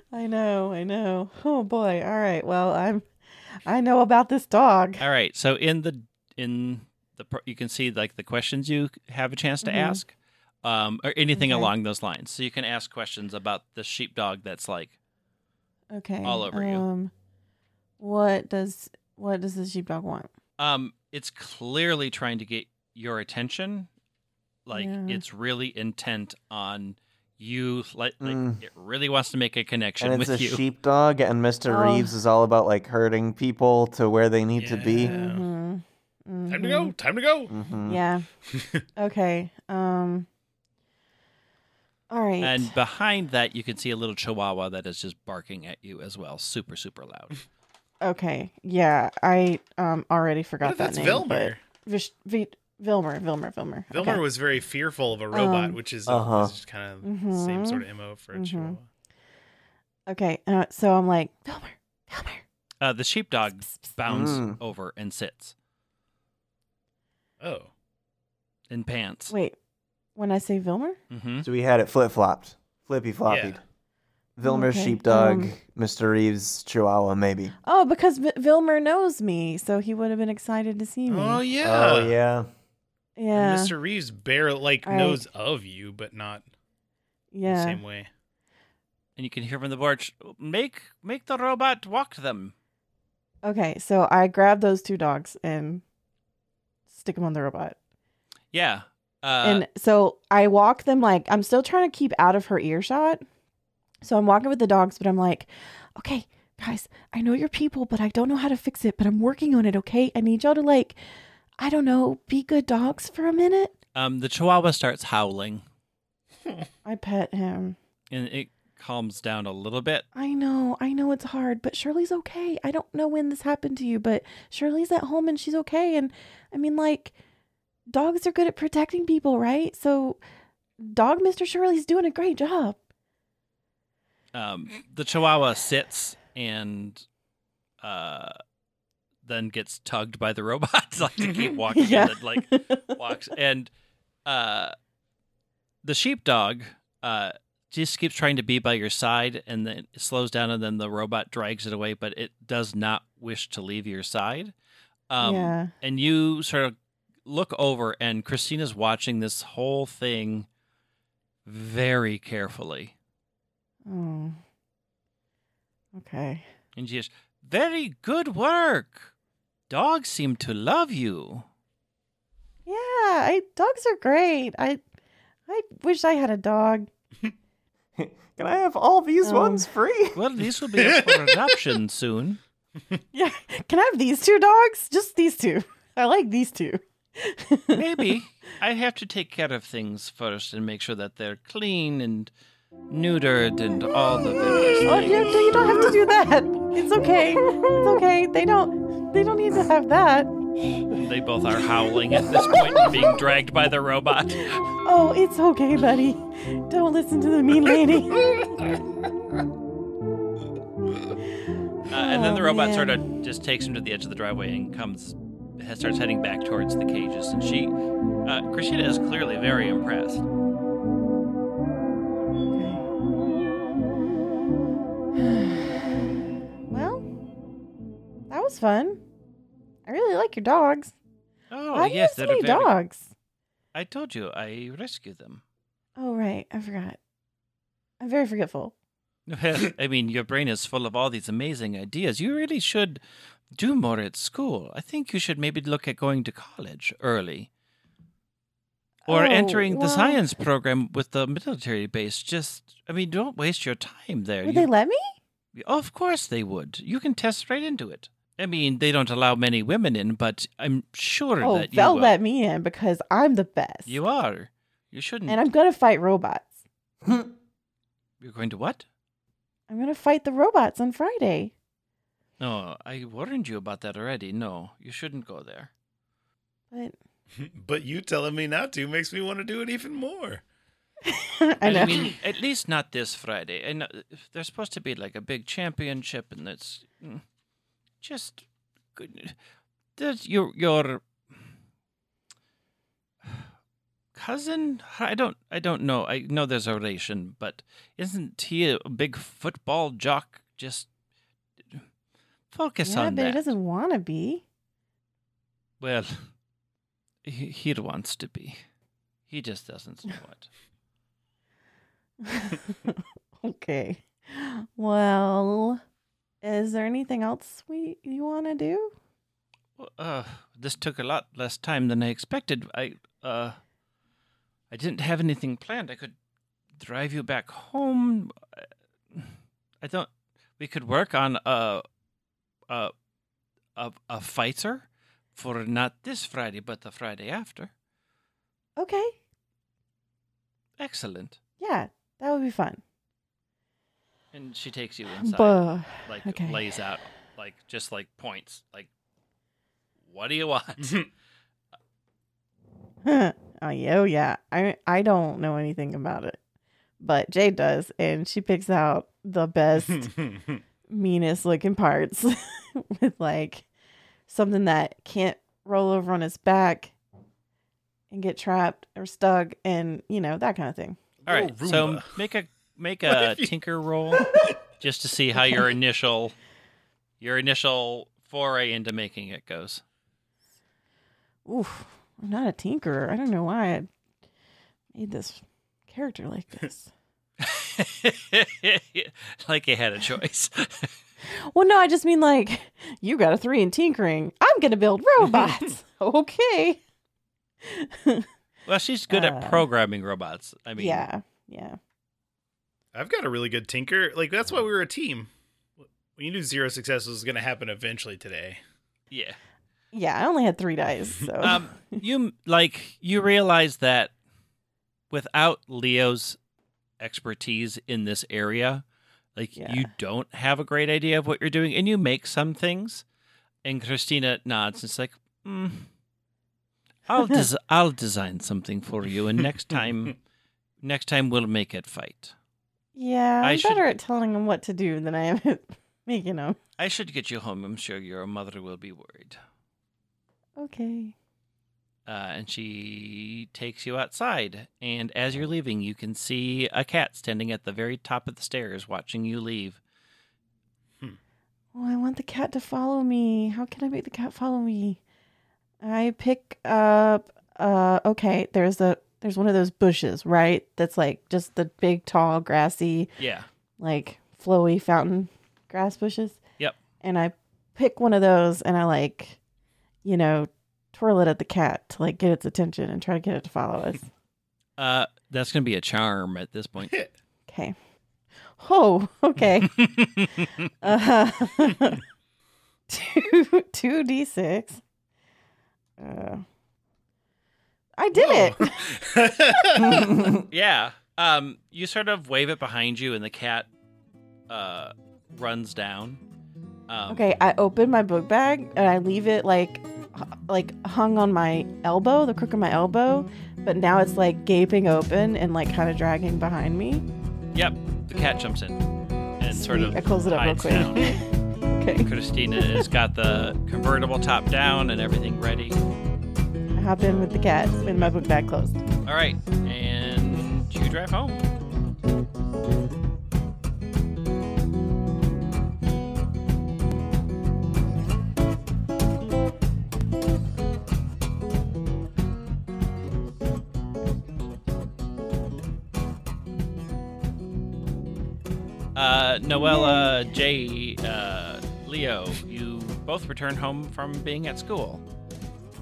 I know. I know. Oh boy. All right. Well, I'm. I know about this dog. All right. So in the in the pro- you can see like the questions you have a chance to Mhm. ask, um, or anything Okay. along those lines. So you can ask questions about the sheepdog that's like Okay. All over you. um, What does what does the sheepdog want? um it's clearly trying to get your attention like Yeah. it's really intent on you like, like Mm. it really wants to make a connection And it's with a you sheepdog, and Mr. Oh. Reeves is all about like herding people to where they need to be. Yeah. Mhm. time to Mhm. go. Time to go. Mhm. Mm-hmm. Yeah. okay. Um. All right. and behind that you can see a little chihuahua that is just barking at you as well super super loud okay. Yeah. I um already forgot What if that that's name. Vilmer. but Vish, v, Vilmer. Vilmer. Vilmer. Vilmer okay. was very fearful of a robot, Um, which is, Uh-huh. is just kind of the same Mhm. sort of mo for a Mhm. chihuahua. Okay. Uh, so I'm like Vilmer. Vilmer. uh, the sheepdog Psst, psst. bounds Mm. over and sits Oh, in pants Wait. When I say Vilmer, hmm So we had it flip flopped, flippy floppied. Yeah. Vilmer's Okay, sheepdog, um, Mr. Reeves Chihuahva, maybe. oh, because v- Vilmer knows me, so he would have been excited to see me. oh yeah. Oh yeah. yeah. And Mr. Reeves bare like All right. knows of you, but not yeah. the same way. and you can hear from the porch make make the robot walk them Okay, so I grab those two dogs and stick them on the robot. yeah uh, and so I walk them like I'm still trying to keep out of her earshot. So I'm walking with the dogs, but I'm like, okay, guys, I know you're people, but I don't know how to fix it, but I'm working on it, okay? I need y'all to like, I don't know, be good dogs for a minute. um, the chihuahua starts howling I pet him. and it calms down a little bit I know, I know it's hard, but Shirley's okay. I don't know when this happened to you, but Shirley's at home and she's okay. And I mean, like, dogs are good at protecting people, right? So, dog Mr. Shirley's doing a great job. um, the chihuahua sits and uh, then gets tugged by the robots like to keep walking Yeah. and then, like walks and uh, the sheepdog uh, just keeps trying to be by your side and then it slows down and then the robot drags it away but it does not wish to leave your side um, yeah. and you sort of look over and christina's watching this whole thing very carefully Oh. Okay. And she is, very good work. Dogs seem to love you. Yeah, I dogs are great. I I wish I had a dog. Can I have all these Um, ones free? Well, these will be up for adoption soon. Yeah. Can I have these two dogs? Just these two. I like these two. Maybe. I have to take care of things first and make sure that they're clean and neutered and all the various Oh, you, things. you don't have to do that. It's okay. It's okay. They don't. They don't need to have that. They both are howling at this point and being dragged by the robot. Uh, Oh, it's okay, buddy. Don't listen to the mean lady. Uh, and then the Oh, robot man. sort of just takes him to the edge of the driveway and comes, ha- starts heading back towards the cages. And she, uh, Christina is clearly very impressed. Well, that was fun. I really like your dogs. Oh, Why do you yes, have they're so many very- dogs? I told you I rescued them. Oh right, I forgot. I'm very forgetful. I mean, your brain is full of all these amazing ideas. You really should do more at school. I think you should maybe look at going to college early or Oh, entering the well, science program with the military base. Just, I mean, don't waste your time there. Would You- they let me? of course they would. You can test right into it. I mean, they don't allow many women in, but I'm sure Oh, that you they'll will. let me in because I'm the best. you are. You shouldn't. And I'm gonna fight robots. You're going to what? I'm gonna fight the robots on Friday. No, I warned you about that already. No, you shouldn't go there. But but you telling me not to makes me want to do it even more. I And know. mean, at least not this Friday. And uh, there's supposed to be like a big championship, and it's mm, just good. Does your your cousin? I don't. I don't know. I know there's a relation, but isn't he a big football jock? Just focus yeah, on but he that. doesn't want to be. Well, he, he wants to be. He just doesn't know it. okay. Well, is there anything else we you want to do? Well, Uh, this took a lot less time than I expected. I uh, I didn't have anything planned. I could drive you back home. I- I don't. We could work on a a a, a fighter for not this Friday, but the Friday after. Okay. Excellent. Yeah, that would be fun. And she takes you inside, Buh. like okay. lays out, like just like points, like what do you want? Huh. oh yeah, oh, yeah. I I don't know anything about it, but Jade does, and she picks out the best, meanest looking parts with like something that can't roll over on its back and get trapped or stuck, and you know that kind of thing. All right, Little so Roomba. make a make What a if you- tinker roll just to see how your initial your initial foray into making it goes. Oof, I'm not a tinkerer. I don't know why I made this character like this. like you had a choice. Well, no, I just mean like you got a three in tinkering. I'm gonna build robots. okay. well, she's good Uh, at programming robots. I mean, yeah, yeah. I've got a really good tinker. Like that's why we were a team. We knew zero success was going to happen eventually today. yeah. Yeah, I only had three dice, so Um, you like you realize that without Leo's expertise in this area, like Yeah. you don't have a great idea of what you're doing, and you make some things. And Christina nods and is like, mm, "I'll des- I'll design something for you, and next time, next time we'll make it fight. yeah, I I'm should- better at telling them what to do than I am at making them. I should get you home. I'm sure your mother will be worried." Okay. uh, and she takes you outside. And as you're leaving, you can see a cat standing at the very top of the stairs watching you leave. Oh, I want the cat to follow me. How can I make the cat follow me? I pick up. Uh, okay. There's a there's one of those bushes, right? That's like just the big, tall, grassy, Yeah. like flowy fountain grass bushes. Yep. And I pick one of those and I like, you know, twirl it at the cat to like get its attention and try to get it to follow us. Uh, that's going to be a charm at this point. Okay. Oh, okay. uh, two two d six. Uh, I did it. yeah. Um, you sort of wave it behind you, and the cat uh, runs down. Um, Okay, I open my book bag and I leave it like h- like hung on my elbow, the crook of my elbow, but now it's like gaping open and like kind of dragging behind me. Yep. The cat jumps in and sort of I close it up real hides quick. down. okay. Christina has got the convertible top down and everything ready. I hop in with the cat with my book bag closed. All right, and you drive home. Uh, Noella, Jay, uh, Leo, you both return home from being at school.